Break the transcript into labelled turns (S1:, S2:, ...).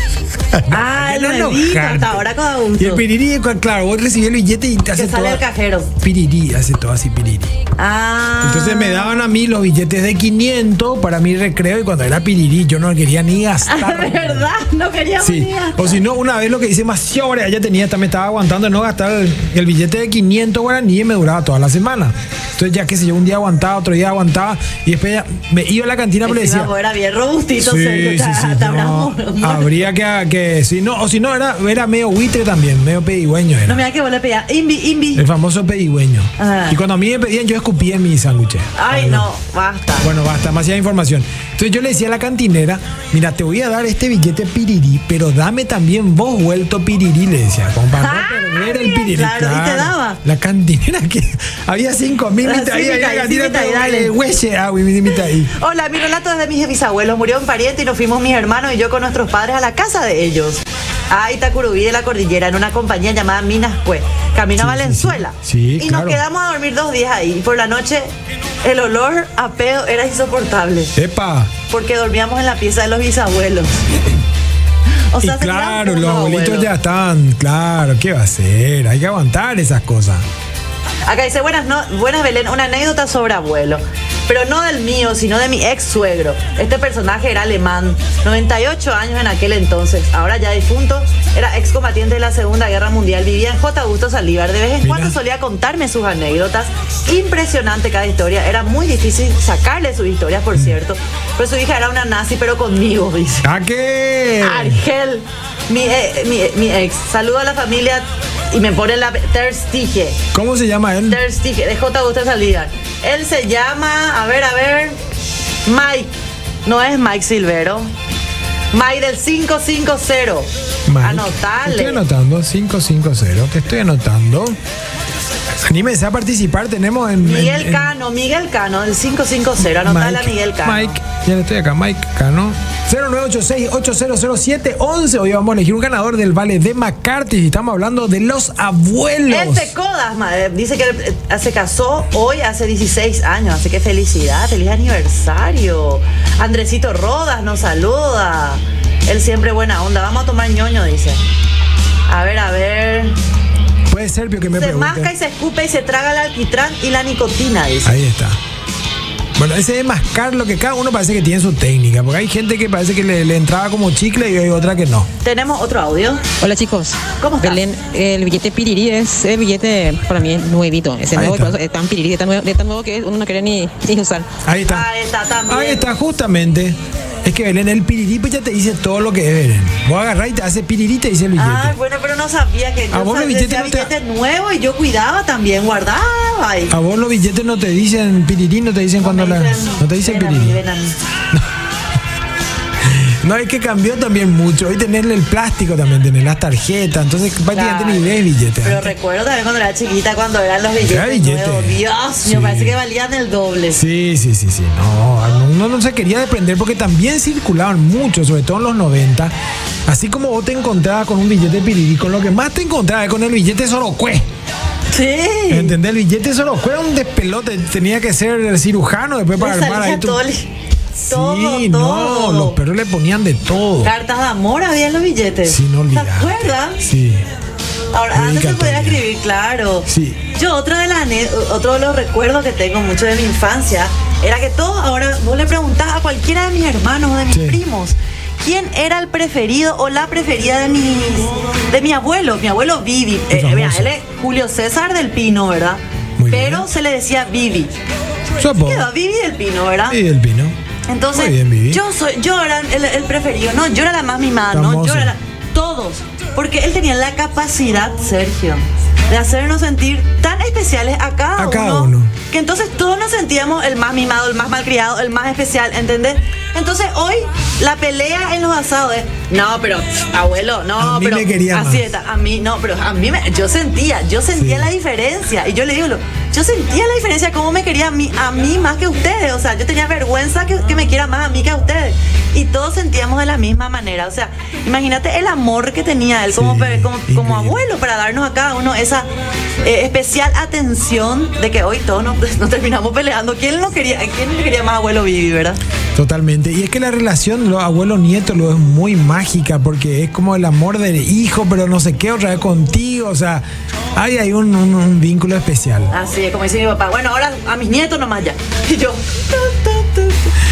S1: ah, el
S2: no
S1: nuevito,
S2: enojarte.
S1: hasta ahora cada uno.
S2: Y el pirirí, cu- claro, vos recibís el billete y te hace
S1: Que sale
S2: todo-
S1: el cajero.
S2: Pirirí, hace todo así pirirí.
S1: Ah.
S2: Entonces me daban a mí los billetes de 500 para mi recreo y cuando era pirirí yo no quería ni gastar.
S1: De verdad, no quería
S2: Sí,
S1: venir.
S2: o si no, una vez lo que hice más ahora ya tenía, también estaba aguantando de no gastar el, el billete de 500 guaraníes me duraba toda la semana. Entonces ya que sé yo, un día aguantaba, otro día aguantaba y después ya me iba a la cantina pero
S1: Encima
S2: decía...
S1: vos eras bien robustito,
S2: Sí,
S1: Sergio,
S2: sí,
S1: te-
S2: sí,
S1: te habrás
S2: no,
S1: muerto. no,
S2: habría que, que si no, o si no era, era medio buitre también, medio pedigüeño era.
S1: mira que vos le pedías Invi, Invi.
S2: El famoso pedigüeño.
S1: Ah.
S2: Y cuando a mí me pedían, yo escupía en mi sándwiches.
S1: Ay, no, basta.
S2: Bueno, basta, demasiada información. Entonces yo le decía a la cantinera, mira, te voy a dar este billete pirirí, pero dame también vos vuelto pirirí, le decía, como para
S1: Ah,
S2: no perder el
S1: bien,
S2: pirirí.
S1: claro, ¿y te daba?
S2: La cantinera que había cinco mil,
S1: Ah,
S2: mitad ahí,
S1: sí,
S2: había
S1: mitad ahí,
S2: la
S1: sí,
S2: cantina,
S1: mitad ahí,
S2: pero,
S1: dale.
S2: eh, hueche, ah, uy, mitad ahí.
S1: Hola, mi relato es de mis bisabuelos. Murió un pariente y nos fuimos mis hermanos y yo con nuestros padres a la casa de ellos. A Itacurubí de la cordillera, en una compañía llamada Minas Cue. Camino a
S2: Sí, sí,
S1: Valenzuela.
S2: sí. Sí,
S1: y
S2: claro.
S1: nos quedamos a dormir dos días ahí. Y por la noche, el olor a pedo era insoportable.
S2: Epa.
S1: Porque dormíamos en la pieza de los bisabuelos. O
S2: Y
S1: se quedaban
S2: claro,
S1: con
S2: los abuelitos
S1: abuelos.
S2: ya están, claro, ¿qué va a hacer? Hay que aguantar esas cosas.
S1: Acá dice, buenas, no, buenas Belén, una anécdota sobre abuelo. Pero no del mío, sino de mi ex suegro. Este personaje era alemán, 98 años en aquel entonces, ahora ya difunto, era excombatiente de la Segunda Guerra Mundial, vivía en J. Augusto Salívar. De vez en
S2: Mira.
S1: cuando solía contarme sus anécdotas. Impresionante cada historia, era muy difícil sacarle sus historias, por cierto. Pero su hija era una nazi, pero conmigo, dice.
S2: ¿A qué?
S1: Argel, mi, eh, mi, mi ex. Saludo a la familia y me pone la terstige.
S2: ¿Cómo se llama él?
S1: Thirsty, de J. Gusta Saldívar. Él se llama, a ver, a ver, Mike. No es Mike Silvero. Mike del 550.
S2: Mike. Te
S1: Anotale.
S2: Estoy anotando, 550. Te estoy anotando. Anímense a participar. Tenemos en. en-
S1: Miguel
S2: en
S1: Cano, Miguel Cano, del 550. Anotale a
S2: Mike.
S1: Miguel Cano.
S2: Mike, ya le estoy acá, Mike Cano. 0986-800711. Hoy vamos a elegir un ganador del vale de McCarthy. Y Estamos hablando de los abuelos.
S1: Este Codas madre, dice que él, eh, se casó hoy hace 16 años, así que felicidad, feliz aniversario. Andresito Rodas nos saluda. Él siempre buena onda. Vamos a tomar ñoño, dice. A ver, a ver.
S2: Puede ser, Pio, que me
S1: se masca y
S2: pregunte.
S1: se escupe y se traga el alquitrán y la nicotina, dice.
S2: Ahí está. Bueno, ese de mascar lo que cada uno parece que tiene su técnica. Porque hay gente que parece que le, le entraba como chicle y hay otra que no.
S1: Tenemos otro audio.
S3: Hola chicos.
S1: ¿Cómo estás?
S3: Belén, el billete pirirí es el billete para mí es nuevito. Es
S2: Ahí
S3: el nuevo, y
S2: está.
S3: por eso es tan pirirí, es tan nuevo, es tan nuevo que uno no quiere ni, ni usar.
S2: Ahí está.
S1: Ahí está también.
S2: Ahí está, justamente. Es que Belén, el piriripo ya te dice todo lo que es Belén. Vos agarrás y te hace piriri y te dice el billete.
S1: Ah, bueno, pero no sabía que yo
S2: ¿A vos los
S1: sabía
S2: billetes
S1: decía
S2: no te-
S1: billete nuevo y yo cuidaba también, guardaba. Y...
S2: A vos los billetes no te dicen piriri, no te dicen cuando
S1: me
S2: la.
S1: dicen,
S2: No te dicen
S1: ven a mí,
S2: piriri.
S1: ven a mí.
S2: No, es que cambió también mucho. Hoy tenerle el plástico también, tener las tarjetas. Entonces, prácticamente ni ves billetes.
S1: Pero
S2: antes.
S1: recuerdo también cuando era chiquita, cuando eran los billetes.
S2: Era billete.
S1: nuevos. "Oh, Dios mío,
S2: Sí.
S1: parece que valían el doble.
S2: Sí, sí, sí, sí. No, uno no se quería desprender porque también circulaban mucho, sobre todo en los 90. Así como vos te encontrabas con un billete piriri, con lo que más te encontrabas es con el billete pues. Sorocue.
S1: Sí.
S2: ¿Entendés? El billete solo fue un despelote. Tenía que ser el cirujano después para
S1: Le
S2: armar
S1: salía
S2: ahí tu...
S1: todo, todo,
S2: sí,
S1: todo.
S2: no, los perros le ponían de todo.
S1: Cartas de amor había en los billetes.
S2: Sí, no olvidar.
S1: ¿Te acuerdas?
S2: Sí.
S1: Ahora, antes se podía
S2: Dedicatoria.
S1: escribir, claro.
S2: Sí.
S1: Yo, otra de las ane- otro de los recuerdos que tengo mucho de mi infancia era que todo, ahora vos le preguntás a cualquiera de mis hermanos o de mis
S2: Sí.
S1: primos. ¿Quién era el preferido o la preferida de mi, de mi abuelo? Mi abuelo Vivi. Eh,
S2: famoso.
S1: mira, él es Julio César del Pino, ¿verdad?
S2: Muy Muy bien.
S1: pero se le decía Vivi.
S2: Su apodo.
S1: Quedó Vivi del Pino, ¿verdad?
S2: Y el vino.
S1: Entonces,
S2: Muy bien, Vivi.
S1: yo soy, yo era el, el preferido, no, yo era la más mimada, no,
S2: Famoso.
S1: yo era la- todos. Porque él tenía la capacidad, Sergio, de hacernos sentir tan especiales a cada,
S2: A cada uno.
S1: Que entonces todos nos sentíamos el más mimado, el más malcriado, el más especial, ¿entendés? Entonces hoy la pelea en los asados es, no, pero abuelo, no,
S2: A mí
S1: pero
S2: me quería
S1: así
S2: más.
S1: está, a mí no, pero a mí me, yo sentía, yo sentía
S2: Sí.
S1: la diferencia y yo le digo, lo- yo sentía la diferencia cómo me quería a mí, a mí más que a ustedes, o sea, yo tenía vergüenza que, que me quiera más a mí que a ustedes y todos sentíamos de la misma manera, o sea, imagínate el amor que tenía él como,
S2: Sí,
S1: pe- como, como
S2: increíble.
S1: abuelo para darnos a cada uno esa eh, especial atención de que hoy todos nos, nos terminamos peleando, ¿quién no quería, quién le quería más abuelo Vivi, verdad?
S2: Totalmente. Y es que la relación los abuelo-nieto lo es muy mágica porque es como el amor del hijo, pero no sé qué, otra vez contigo. O sea, hay, hay un, un- un vínculo especial.
S1: Así es como dice mi papá, bueno, ahora a mis nietos nomás ya, y yo...